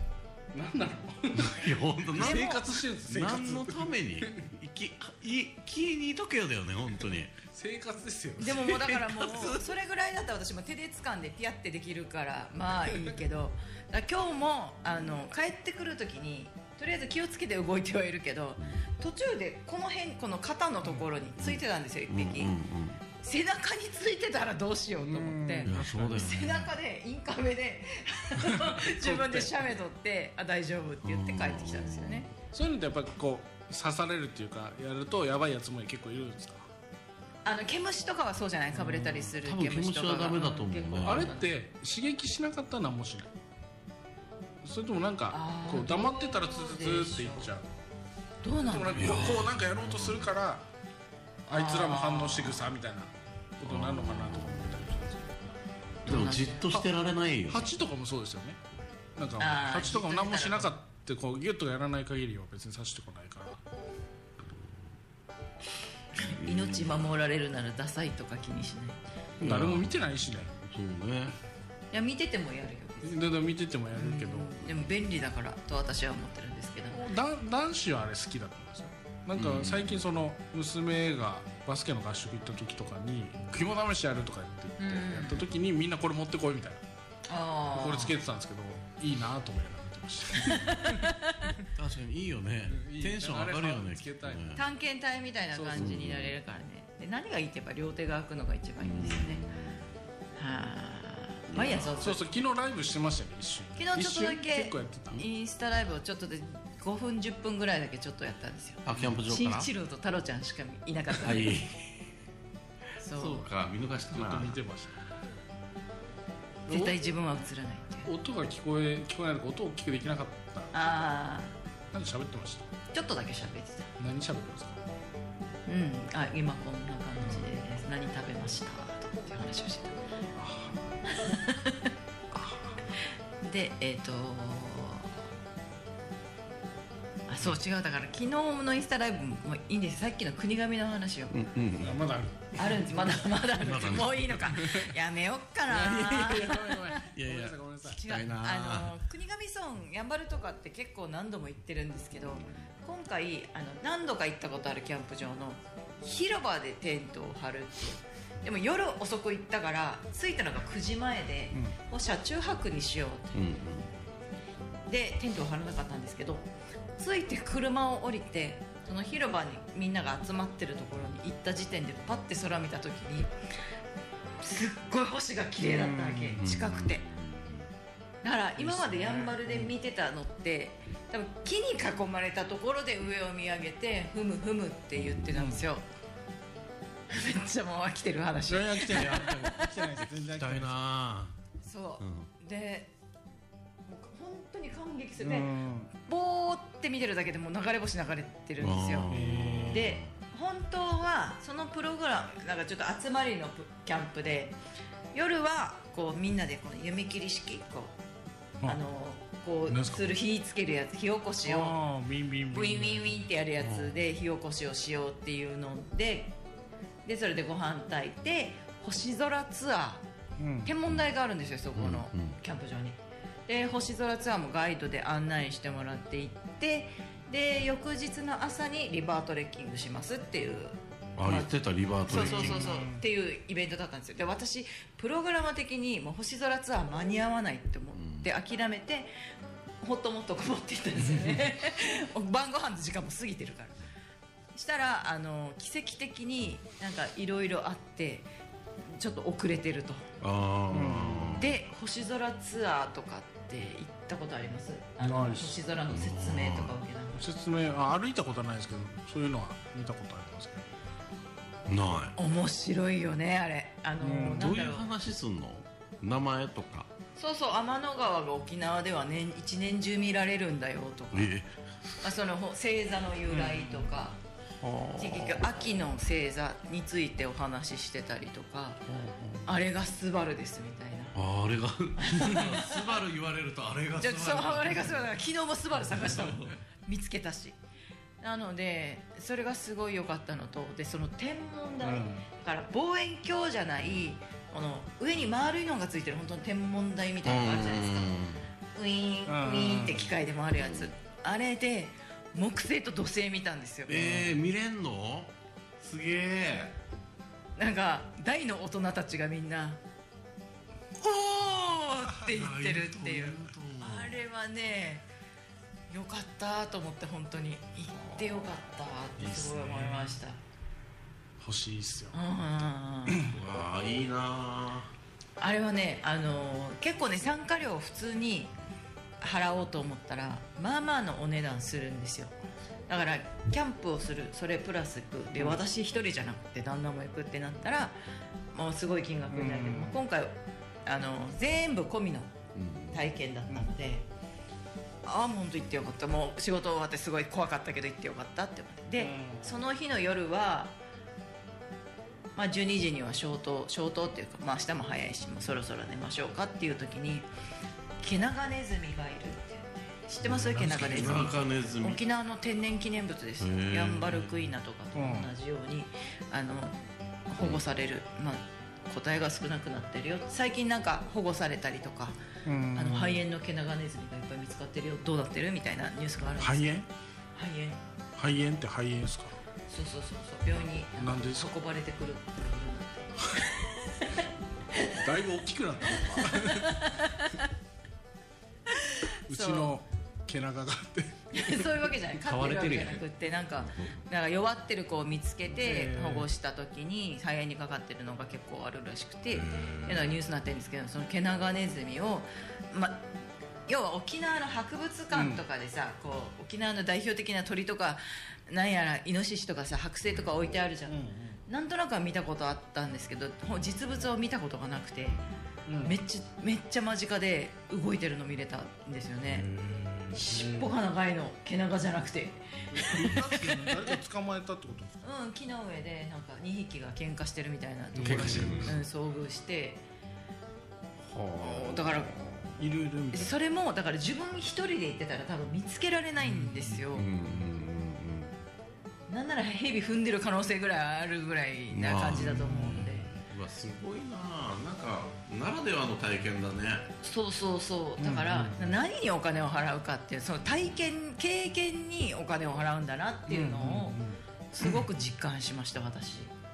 なんなのいや本当生活してるんです生活何のために生きい木にいとけよだよね本当に生活ですよでももうだからも うそれぐらいだったら私も手で掴んでピヤってできるからまあいいけどだから今日もあの帰ってくる時にとりあえず気をつけて動いてはいるけど途中でこの辺この肩のところについてたんですよ一匹、うんうん背中についてたらどうしようと思ってうんいやそうだよね背中でインカメ で自分で写メ撮ってあ大丈夫って言って帰ってきたんですよねそういうのってやっぱこう刺されるっていうかやるとやばいやつも結構いるんですかあの毛虫とかはそうじゃないかぶれたりする多分毛虫とかが毛虫はダメだと思うねん結構あれって刺激しなかったらもしないそれともなんかあーこう黙ってたらツツツっていっちゃうどうなでんもだなんろかうこうこうなんかやろうとするからあいつらも反応してくさみたいなことになるのかなとか思ったりするんですけでもじっとしてられないよど蜂とかもそうですよねなんかあー蜂とかも何もしなかったこうギュッとやらない限りは別に刺してこないから命守られるならダサいとか気にしない誰も見てないしねそうねいや見ててもやるよだんだん見ててもやるけどでも便利だからと私は思ってるんですけどだ男子はあれ好きだったんですよなんか最近その娘がバスケの合宿行った時とかに「肝試しやる」とか言って言ってうんやった時にみんなこれ持ってこいみたいなああこれつけてたんですけどいいなと思いながら見てま した確かにいいよねうんいいテンション上がるよあれねつけたいきっとね探検隊みたいな感じになれるからねで何がいいってやっぱ両手が開くのが一番いいんですよねはあ毎朝そうそう昨日ライブしてましたよね一瞬昨日ちょっとだけ一瞬結構やってたインスタライブをちょっとで5分10分ぐらいだけちょっとやったんですよあキャンプ場新から一郎と太郎ちゃんしかいなかったんはでいそそううか見逃したちょっとな見てました絶対自分は映らないっていうお音が聞こえ聞こえないのか音を大きくできなかったああ何喋ってましたちょっとだけ喋ってた何喋ってますかうん、あ今こんな感じです何食べましたとかっていう話をしてたでえっ、とあそう違うだから昨日のインスタライブもいいんですさっきの国神の話をうんうんあまだあるあるんですまだまだあるんまでだすねもういいのかやめよっ かなやごめんごめんいやいやごめんなさいごめんなさい違うたいなあの国頭村やんばるとかって結構何度も行ってるんですけど今回あの何度か行ったことあるキャンプ場の広場でテントを張るっていうでも夜遅く行ったから着いたのが9時前で、もう車中泊にしようってうんでテントを張らなかったんですけど着いて車を降りてその広場にみんなが集まってるところに行った時点でパッて空見た時にすっごい星が綺麗だったわうけん近くてだから今までやんばるで見てたのって多分木に囲まれたところで上を見上げて「ふむふむ」って言ってたんですよめっちゃもう飽きてる話いやいや来てない来てないです全然行き来てたないいなそうんうでもう本当に感激すうるねんぼーって見てるだけでもう流れ星流れてるんですよあーで本当はそのプログラムなんかちょっと集まりのプキャンプで夜はこうみんなでこの弓切り式こうああのこ何うですかする火つけるやつ火起こしをあーウィンウィンウィンウィンウィンウィンってやるやつで火起こしをしようっていうのででそれでご飯炊いて星空ツアうんー天文台があるんですよそこのうんうんキャンプ場に。で星空ツアーもガイドで案内してもらって行ってで翌日の朝にリバートレッキングしますっていうあ言ってたリバートそレうッキそうングそうそうっていうイベントだったんですよで私プログラム的にもう星空ツアー間に合わないって思って諦めてほっともっとこもっていったんですよ ね晩ご飯の時間も過ぎてるからしたらあの奇跡的になんかいろいろあってちょっと遅れてるとああで星空ツアーとかって行ったことありますあのないです星空の説明とか受けなが説明あ歩いたことはないですけどそういうのは見たことありますけどなら面白いよねあれあの、うんいなどんうだいろうう話すんの名前とかそうそう天の川が沖縄では年一年中見られるんだよとか、えまあ、そのほ星座の由来とか、結局秋の星座についてお話ししてたりとかあれがスバルですみたいな。ああれがスバル言われるとあれがじゃあスそうバあルれがスバルだから昨日もスバル探したもん見つけたしなのでそれがすごい良かったのとでその天文台、うんだから望遠鏡じゃないこの上に丸いのがついてる本当に天文台みたいなのがあるじゃないですかウィーンうんウィーンって機械で回るやつあれで木星と土星見たんですよえー、見れんのすげえなんか大の大人たちがみんな「おー!」って言ってるっていうあれはねよかったと思って本当に行ってよかったってすごい思いました欲しいっすようんうんうんわあいいなあれはねあのー結構ね参加料を普通に払おうと思ったらまあまあのお値段するんですよだからキャンプをするそれプラス行くで私一人じゃなくて旦那も行くってなったらもうすごい金額になるけど、うん今回あの全部込みのうん体験だったので、ああもう本当行ってよかったもう仕事終わってすごい怖かったけど行ってよかったって思ってで、うんその日の夜は、まあ、12時には消灯消灯っていうか、まあ、明日も早いしもうそろそろ寝ましょうかっていう時にケナガネズミがいるって言って知ってますケナガネズミ中ネズミ沖縄の天然記念物ですよへーヤンバルクイナとかと同じように、あの保護される、まあ、個体が少なくなってるよ最近なんか保護されたりとかうんあの肺炎の毛長ネズミがいっぱい見つかってるよどうなってるみたいなニュースがあるんです肺炎肺炎肺炎って肺炎ですかそうそうそうそう病院になんでですか運ばれてくる だいぶ大きくなったのか うちの毛長があってそういうわけじゃない飼飼われっててるるわやけじゃんなくってなんかなんか弱ってる子を見つけてへー保護した時に肺炎にかかってるのが結構あるらしくてっていうのがニュースになってるんですけどそのケナガネズミを、ま、要は沖縄の博物館とかでさ、こう沖縄の代表的な鳥とかなんやらイノシシとかさ剥製とか置いてあるじゃんなんとなくは見たことあったんですけどほん実物を見たことがなくて めっちゃめっちゃ間近で動いてるの見れたんですよね尻尾が長いの毛長じゃなくて誰か捕まえたってことですかうん木の上でなんか2匹が喧嘩してるみたいなところ喧に嘩してるんですうん、遭遇してはだからいるいるみたいそれもだから自分一人で行ってたら多分見つけられないんですよ、あうんうんなんならヘビ踏んでる可能性ぐらいあるぐらいうんな感じだと思うんで、うんうわすごいななんかならではの体験だねそうそうそうだから、うん何にお金を払うかっていうその体験経験にお金を払うんだなっていうのを、すごく実感しました私